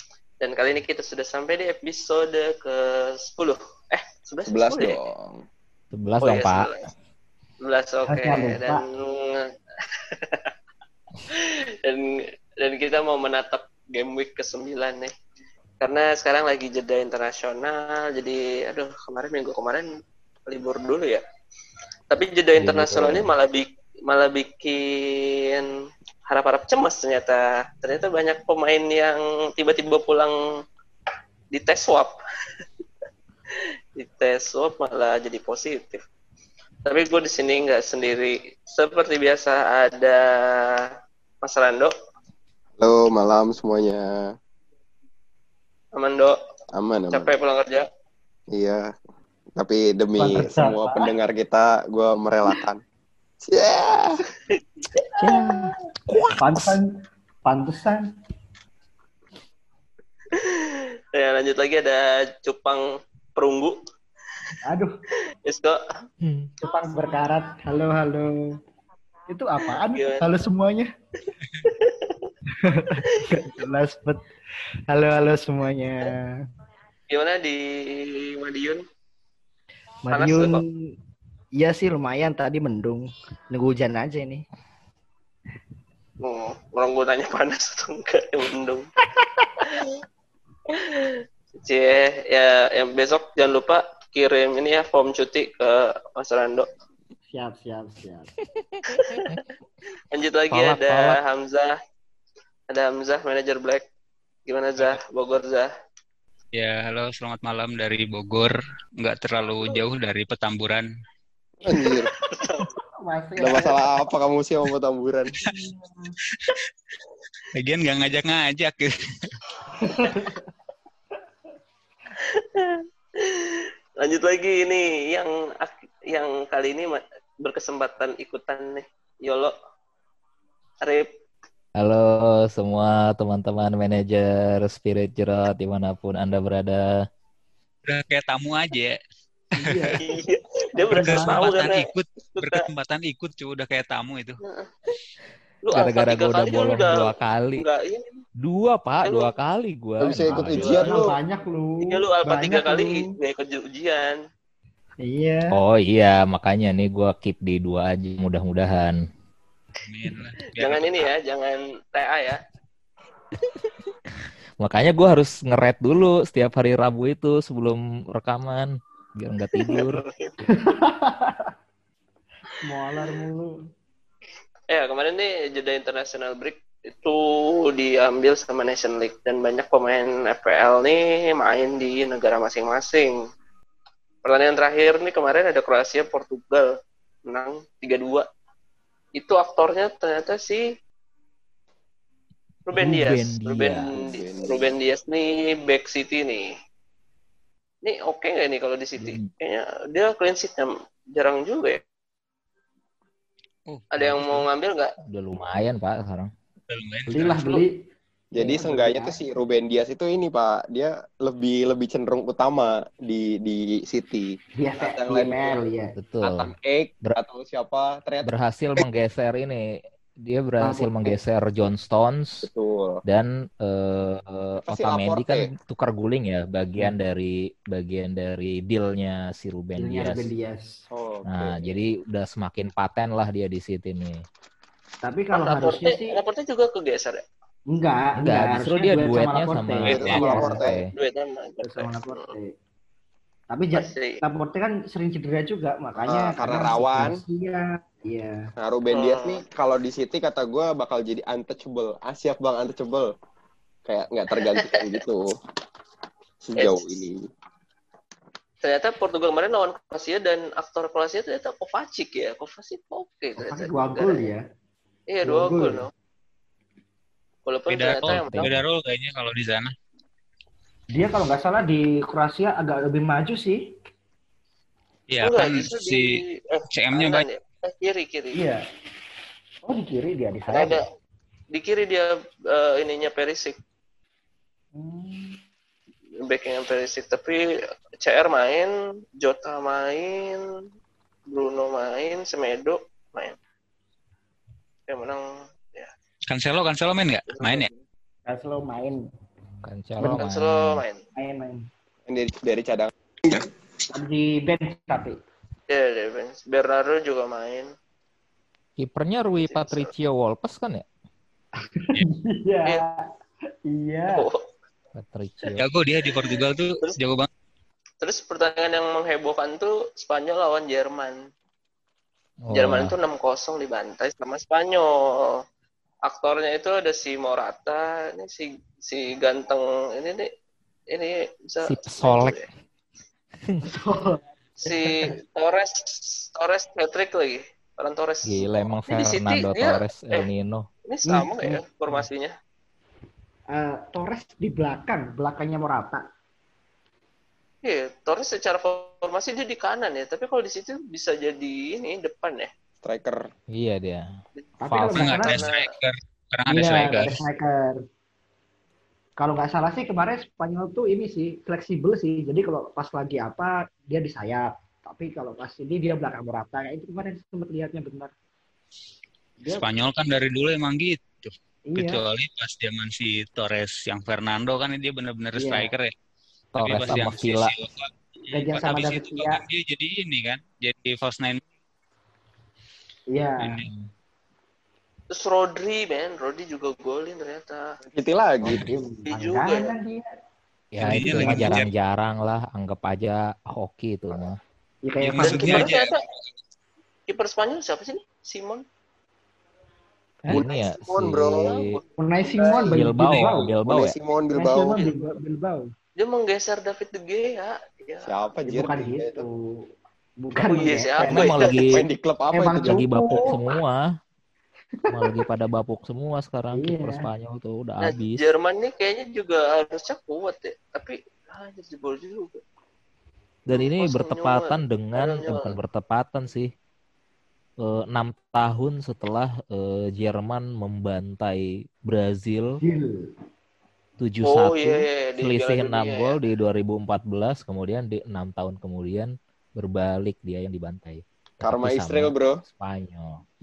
Dan kali ini kita sudah sampai di episode ke-10. Eh, 11 11 10 ya? dong. 11 Oh dong, iya, Pak. 11. 11 oke. Lupa. Dan dan dan kita mau menatap game week ke-9 nih. Karena sekarang lagi jeda internasional, jadi aduh kemarin minggu kemarin libur dulu ya. Tapi jeda Iya, internasional ini malah bi- malah bikin harap-harap cemas ternyata. Ternyata banyak pemain yang tiba-tiba pulang di tes swab. di tes swab malah jadi positif. Tapi gue di sini nggak sendiri. Seperti biasa ada Mas Rando, Halo, malam semuanya. Amando, Aman, aman. capek pulang kerja. Iya. Tapi demi Pantesan, semua Pak. pendengar kita, gue merelakan. Yeah. Pantesan, pantesan. Ya, lanjut lagi ada Cupang Perunggu. Aduh, Isko, Jepang berkarat. Halo, halo. Itu apaan? Gimana? Halo semuanya. Gak jelas bet. Halo, halo semuanya. gimana di Madiun? Madiun. Iya sih lumayan. Tadi mendung. Nunggu hujan aja ini. Oh, orang gue nanya panas atau enggak, ya mendung. Cie, ya yang besok jangan lupa kirim ini ya form cuti ke Mas Rando. Siap, siap, siap. Lanjut lagi Tolak, ada tolak. Hamzah. Ada Hamzah, manajer Black. Gimana Zah? Bogor Zah? Ya, halo, selamat malam dari Bogor. Nggak terlalu jauh dari Petamburan. Anjir. Masih Ada masalah apa kamu sih sama tamburan? Lagian nggak ngajak-ngajak. Lanjut lagi ini yang yang kali ini berkesempatan ikutan nih. Yolo. Arif. Halo semua teman-teman manajer Spirit Jerot di mana pun Anda berada. Udah kayak tamu aja. Iya. Dia berkesempatan Berkesempatan karena ikut, berkesempatan ikut, cuy. Udah kayak tamu itu. Lu Gara-gara gue udah kan bolong udah dua kali. Enggak ini. Dua, Pak. Lu- Dua kali gue. Lu bisa ikut ujian lu. Banyak lu. Iya lu Banyak tiga kali nggak ikut ujian. Iya. Oh iya, makanya nih gue keep di dua aja mudah-mudahan. Jangan ini ya, jangan TA ya. Makanya gue harus ngeret dulu setiap hari Rabu itu sebelum rekaman biar nggak tidur. Molar mulu. Ya, kemarin nih jeda international break itu diambil sama Nation League dan banyak pemain FPL nih main di negara masing-masing. Pertandingan terakhir nih kemarin ada Kroasia Portugal menang 3-2. Itu aktornya ternyata si Ruben Ruben Dias. Dias. Ruben, Ruben Ruben Dias nih back City nih. Ini oke nggak nih kalau di City? Hmm. Kayaknya dia clean sheet-nya jarang juga ya. Oh, Ada yang mau ngambil nggak? Udah lumayan, Pak, sekarang. Udah lumayan. Belilah beli. Jadi Iya, seenggaknya betul. tuh si Ruben Dias itu ini Pak, dia lebih lebih cenderung utama di di City. Lain ML ya. Betul. Nathan Ake Ber- atau siapa ternyata Berhasil menggeser ini. Dia berhasil Laporte. menggeser John Stones betul. dan eh eh, Apa sih Otamendi Laporte? kan tukar guling ya bagian dari bagian dari dealnya si Ruben Dealnya Dias. Ruben Dias. Oh, Nah, jadi udah semakin paten lah dia di City nih. Tapi kalau Laporte, harusnya sih Laporte juga kegeser ya? enggak, Enggak, justru harusnya dia duet duetnya Laporte. sama, Duet sama Laporte. Duet sama duet sama Laporte. Tapi Pasti. Laporte kan sering cedera juga, makanya Ah, karena rawan. Iya, iya. Nah, Ruben Hmm. Dias nih kalau di City kata gue bakal jadi untouchable. Ah, siap bang untouchable. Kayak nggak tergantikan gitu sejauh ini. Ternyata Portugal kemarin lawan Kroasia dan aktor Kroasia ternyata Kovacic ya. Kovacic oke ternyata. Tapi dua gol ya. Iya, dua Dua gol. gol. no. Walaupun Beda ternyata yang role, beda role kayaknya kalau di sana. Dia kalau nggak salah di Kroasia agak lebih maju sih. Iya Enggak, kan si di eh, CM-nya banyak. ya. Eh, kiri kiri. Iya. Oh di kiri dia di sana. ada di kiri dia eh, ininya Perisic. Hmm. Backingnya Perisic. Tapi CR main, Jota main, Bruno main, Semedo main. Yang menang ya Cancelo, Cancelo main nggak? Main ya? Cancelo main, Cancelo Kan main. main. main, main. Dari, dari cadangan. Di bench tapi. Ya, ya, bench. Bernardo juga main. Kipernya Rui Patricio Wolpes kan ya? Iya. Iya. Oh. Patricio. Jago dia di Portugal tuh jago banget. Terus pertandingan yang menghebohkan tuh Spanyol lawan Jerman. Oh, Jerman itu 6-0 dibantai sama Spanyol. Aktornya itu ada si Morata, ini si si ganteng ini nih ini bisa Si pesolek. si Torres Torres hat-trick lagi. Ferran Torres. Gila emang Ini di City, Fernando dia- Torres El eh. Nino. Ini sama Hmm. ya formasinya. Eh, Torres di belakang, belakangnya Morata. Iya, Torres secara formasi dia di kanan ya, tapi kalau di situ bisa jadi ini depan ya. Striker. Iya dia. Tapi kalau False. nggak Nggak ada striker. Sekarang ada iya, striker. ada striker. Kalau nggak salah sih kemarin Spanyol tuh ini sih fleksibel sih. Jadi kalau pas lagi apa dia di sayap. Tapi kalau pas ini dia belakang Morata. Kayak itu kemarin sempat lihatnya benar. Dia, Spanyol kan dari dulu emang gitu. iya. Kecuali pas zaman si Torres yang Fernando kan dia benar-benar Iya. striker ya. Tapi Torres pas sama yang si Villa. Silva, Gantian pas sama David Villa. kan dia jadi ini kan, jadi false nine. Iya. Terus Rodri, men, Rodri juga golin ternyata. City lagi. Dia Iya juga ya. langganan dia. Ya Intinya itu jarang-jarang lah. Anggap aja hoki itu mah. Ya kayak Ya, maksudnya aja. ternyata kiper Spanyol siapa sih? Simon. Hah? Ini ya Simon, si bro. Unai Simon Bilbao, Bilbao. Bilbao ya. Simon Unai Bilbao. Simon Bilbao. Bilbao. Dia menggeser David De Gea. Ya. Siapa Ya, Jir? bukan gitu. Bukan Oh iya, ya. Karena emang lagi Main di klub apa Emang itu? lagi bapuk semua. Emang lagi pada bapuk semua sekarang Iya. kiper Spanyol tuh udah Nah, habis. Jerman nih kayaknya juga harusnya kuat ya. Tapi ah, jebol juga. Dan ini Kosong bertepatan nyawa. dengan eh, nyawa. bukan bertepatan sih. Eh, Enam tahun setelah eh, Jerman membantai Brazil Gil. 7-1. Oh iya, iya, di selisih Piala 6 Dunia gol di 2014 kemudian di enam tahun kemudian berbalik dia yang dibantai Karma Tapi sama Israel, bro. Spanyol